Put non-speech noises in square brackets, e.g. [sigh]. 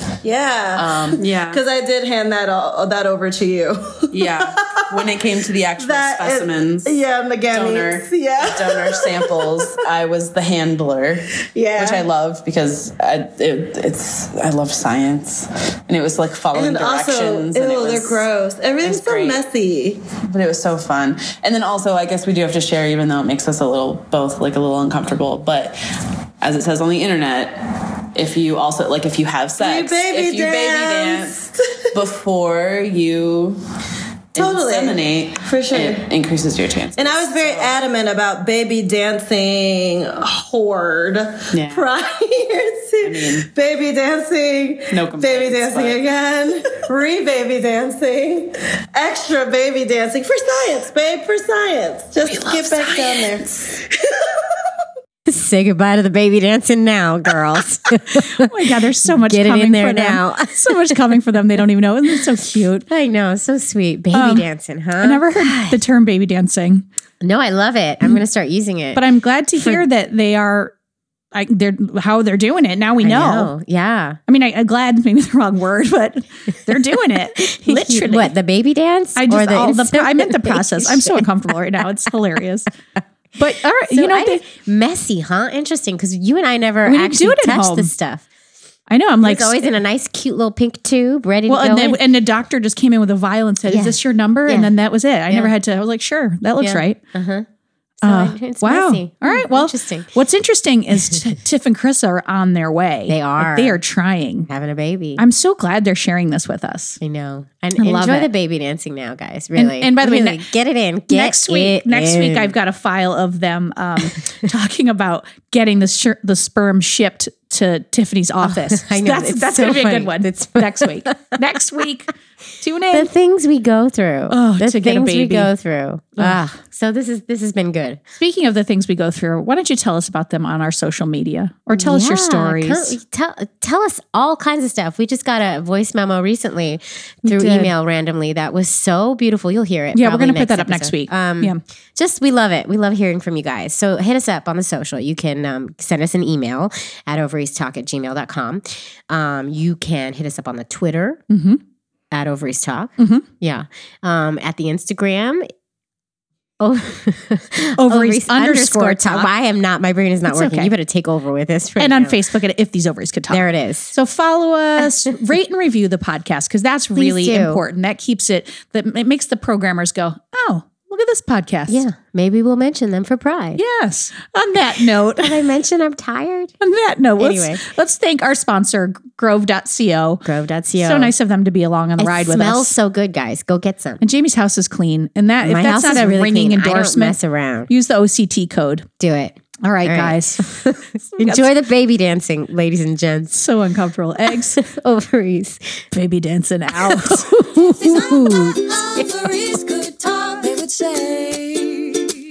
Yeah. [laughs] Um, yeah. Because I did hand that all, that over to you. [laughs] Yeah, when it came to the actual that and- specimens. yeah, and the donor, gametes. Yeah. [laughs] donor samples. I was the handler, Yeah. which I love because I it, it's I love science, and it was like following And also, ew, directions. and it was, they're gross. Everything's it's so great. messy. but it was so fun. And then also, I guess we do have to share, even though it makes us a little both like a little uncomfortable. But as it says on the internet, if you also like if you have sex, baby if you danced. baby dance before you Totally. inseminate, For sure. it increases your chance. And I was very adamant about baby dancing horde Yeah. prior [laughs] to mean, baby dancing, no baby complaints, dancing but- again, [laughs] re baby dancing, extra baby dancing for science, babe, for science. Just get back [laughs] Say goodbye to the baby dancing [laughs] now, girls. Oh my god, [laughs] there's so much Get it in coming there for [laughs] now. them. Oh so much coming for them. They don't even know. And it's so cute. I know, so sweet. Baby dancing, huh? I never heard the term baby dancing, No, I love it. I'm going to start using it. but I'm glad to hear that they are. I, they're how they're doing it now. We know. I, Yeah. mean, I, I'm glad maybe the wrong word, but they're doing [laughs] it literally. What, the baby dance? I just all the, pro- I meant the insemination? process. I'm so uncomfortable right now. [laughs] It's hilarious. But all right, So [laughs] you know, I- they, messy, huh? Interesting, because you and I never We didn't actually do it at touched home. this stuff. I know. I'm like, It's always in a nice, cute little pink tube, ready well, to go. and then in. and the doctor just came in with a vial and said, Yeah. "Is this your number?" Yeah. And then that was it. I never Yeah. had to. I was like, "Sure, that looks Yeah. right." Uh-huh. Uh, So it's wow. messy. All right. Well, Mm, Interesting. What's interesting [laughs] is t- Tiff and Chris are on their way. They are. Like, they are trying. Having a baby. i I'm so glad they're sharing this with us. know. And I love enjoy it. the baby dancing now, guys. Really. and by the way, Really, ne- get it in. Get next week, it next week, in. I've got a file of them um, [laughs] talking about getting the shir- the sperm shipped to Tiffany's office. Oh, I know, that's it's that's so gonna be a funny. good one. It's- [laughs] next week. Next week, tune in. the things we go through. Oh, the to things get a we baby. go through. Ah, so this is this has been good. Speaking of the things we go through, why don't you tell us about them on our social media or tell us your Yeah, co- stories? Tell, tell us all kinds of stuff. We just got a voice memo recently through did. email randomly that was so beautiful. You'll hear it. Yeah, we're probably gonna put that up next episode. week. Um, Yeah. Just, we love it. We love hearing from you guys. So hit us up on the social. You can um, send us an email at overiestalk at gmail.com. Um, you can hit us up on the Twitter Mhm. at ovaries talk. Mhm. Yeah. Um, at the Instagram. Oh, [laughs] Ovaries underscore talk. I am not. My brain is not It's working. okay. You better take over with this. Right and on now. Facebook at If These Ovaries Could Talk. There it is. So [laughs] follow us, rate and review the podcast because that's really do. important. That keeps it that it makes the programmers go, "Oh, look at this podcast." Yeah. Maybe we'll mention them for pride. Yes. On that note, Did I mention I'm tired? on that note, let's, Anyway. let's thank our sponsor Grove.co. Grove.co. So nice of them to be along on the It ride with smells us. so good, guys. Go get some. and Jamie's house is clean, and that My if house that's not is a really ringing clean. I don't endorsement, mess around. use the OCT code. Do it. All right, All right. [laughs] guys. Enjoy the baby dancing, ladies and gents. [laughs] so uncomfortable. Eggs, Ovaries. baby dancing out. Over